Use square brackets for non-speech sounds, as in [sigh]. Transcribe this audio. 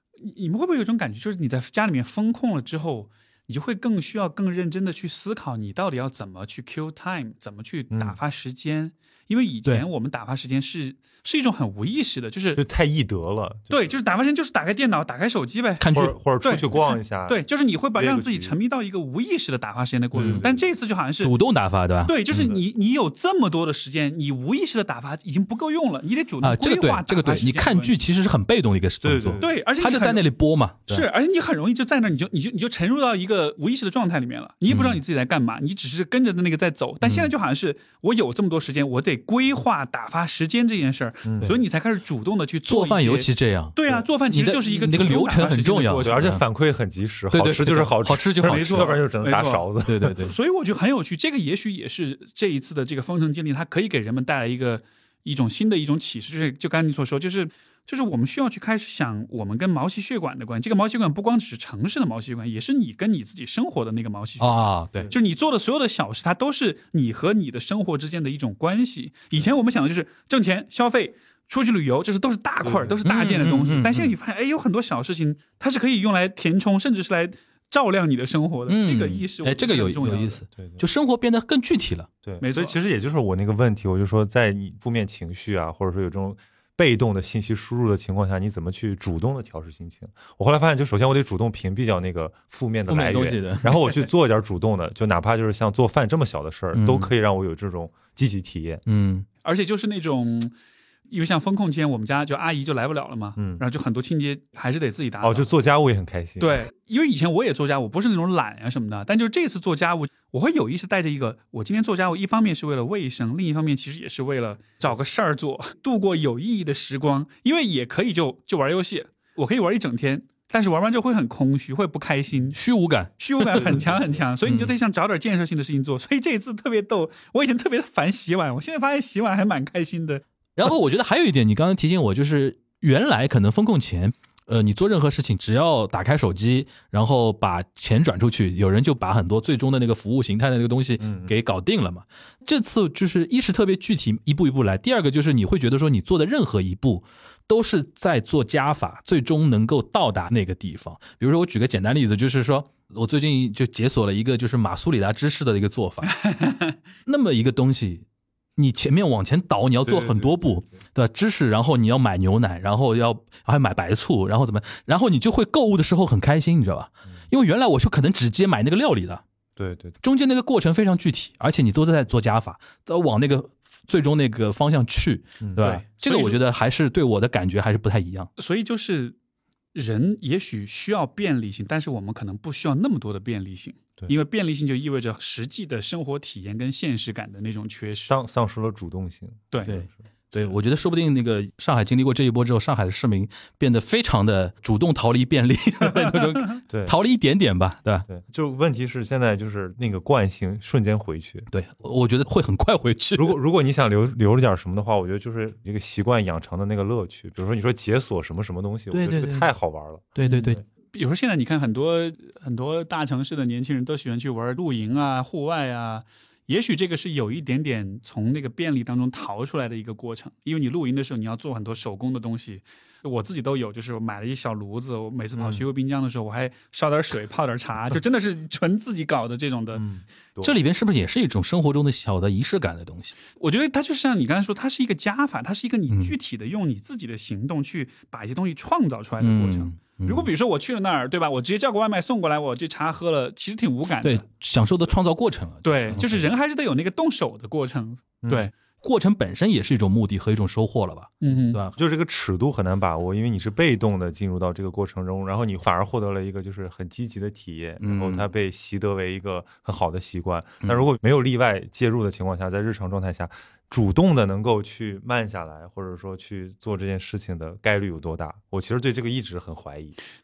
你你们会不会有一种感觉，就是你在家里面风控了之后，你就会更需要更认真的去思考，你到底要怎么去 kill time，怎么去嗯打发时间？因为以对前我们打发时间是是一种很无意识的，就是就太易得了，就对，就是打发时间就是打开电脑、打开手机呗。看剧或者或者出对去逛一下，对，就是你会把约个让自己局沉迷到一个无意识的打发时间的过程对中对，但这次就好像是主动打发，对吧？对，就是嗯你你有这么多的时间，你无意识的打发已经不够用了，你得主啊、动这个规对划、，这个对，你看剧，其实是很被动的一个动作，对对，而且他你就很在那里播嘛，对是，而且你很容易就在那儿，你就你就你就沉入到一个无意识的状态里面了，你也不嗯知道你自己在干嘛，你只是跟着那个在走。但现在就好像是我有这么多时间，我得规划打发时间这件事儿，所以你才开始主动的去做一饭些尤其这样， [laughs] 对啊，做饭其你实的就是一个你那个主动流打程发时很间的重要过对，程而且反馈很及时，对对好吃就是好吃，好吃就好吃要不然就只能打没错勺子。对对对，所以我觉得很有趣，这个也许也是这一次的这个封城经历，它可以给人们带来一个一种新的一种启示，就是就刚才你所说，就是就是我们需要去开始想我们跟毛细血管的关系。这个毛细血管不光只是城市的毛细血管，也是你跟你自己生活的那个毛细血管。啊，对，就是你做的所有的小事，它都是你和你的生活之间的一种关系。以前我们想的就是挣钱、消费、出去旅游，这是都是大块儿，对都是大件的东西嗯嗯嗯。但现在你发现，哎，有很多小事情，它是可以用来填充，甚至是来照亮你的生活的。嗯，这个意识，哎，这个有有意。思，对对就生活变得更具体了，对，没所以错其实也就是我那个问题，我就说，在你负面情绪啊，或者说有这种被动的信息输入的情况下，你怎么去主动的调试心情？我后来发现，就首先我得主动屏蔽掉那个负面的负面来东西源，的，然后我 [laughs] 去做一点主动的，就哪怕就是像做饭这么小的事儿，都嗯可以让我有这种积极体验。嗯，而且就是那种，因为像风控期间，我们家就阿姨就来不了了嘛，嗯然后就很多清洁还是得自己打扫。哦，就做家务也很开心。，对，因为以前我也做家务，不是那种懒呀、什么的，但就是这次做家务，我会有意识带着一个，我今天做家务，一方面是为了卫生，另一方面其实也是为了找个事儿做，度过有意义的时光。因为也可以就就玩游戏，我可以玩一整天，但是玩完之后会很空虚，会不开心，虚无感，虚无感很强很强，所以你嗯就得想找点建设性的事情做。所以这一次特别逗，我以前特别烦洗碗，我现在发现洗碗还蛮开心的。然后我觉得还有一点，你刚刚提醒我，就是原来可能风控前，呃，你做任何事情，只要打开手机，然后把钱转出去，有人就把很多最终的那个服务形态的那个东西嗯嗯给搞定了嘛。这次就是一是特别具体，一步一步来；第二个就是你会觉得说，你做的任何一步都是在做加法，最终能够到达那个地方。比如说，我举个简单例子，就是说。我最近就解锁了一个就是马苏里达芝士的一个做法，那么一个东西，你前面往前倒，你要做很多步，对吧？芝士，然后你要买牛奶，然后要还买白醋，然后怎么，然后你就会购物的时候很开心，你知道吧？因为原来我是可能直接买那个料理的，对对对，中间那个过程非常具体，而且你都在做加法，都往那个最终那个方向去，嗯对吧？对这个所以我说觉得还是对我的感觉还是不太一样。所以就是人也许需要便利性，但是我们可能不需要那么多的便利性，对因为便利性就意味着实际的生活体验跟现实感的那种缺失。丧丧失了主动性。对，对对，我觉得说不定那个上海经历过这一波之后，上海的市民变得非常的主动逃离便利 [laughs] 那 [laughs] 种，对，逃离一点点吧，对吧？对，就问题是现在就是那个惯性瞬间回去，对，我我觉得会很快回 [laughs] 去。如果如果你想留留着点什么的话，我觉得就是一个习惯养成的那个乐趣。比如说你说解锁什么什么东西，对我觉得对这对个太好玩了。对对对，比如说现在你看很多很多大城市的年轻人都喜欢去玩露营啊、户外啊。也许这个是有一点点从那个便利当中逃出来的一个过程，因为你露营的时候你要做很多手工的东西，我自己都有，就是我买了一小炉子，我每次跑徐汇滨江的时候，我还烧点水泡点茶，就真的是纯自己搞的这种的，嗯，这里边是不是也是一种生活中的小的仪式感的东西？我觉得它就像你刚才说，它是一个加法，它是一个嗯你具体的用你自己的行动去把一些东西创造出来的过程。嗯如果比如说我去了那儿，对吧？我直接叫个外卖送过来，我这茶喝了，其实挺无感的。对享受的创造过程啊了，对就是人还是得有那个动手的过程。嗯对，过程本身也是一种目的和一种收获了吧，嗯对，吧？就是这个尺度很难把握，因为你是被动的进入到这个过程中，然后你反而获得了一个就是很积极的体验，嗯然后它被习得为一个很好的习惯。那如果没有例外介入的情况下，在日常状态下，主动的能够去慢下来，或者说去做这件事情的概率有多大？我其实对这个一直很怀疑。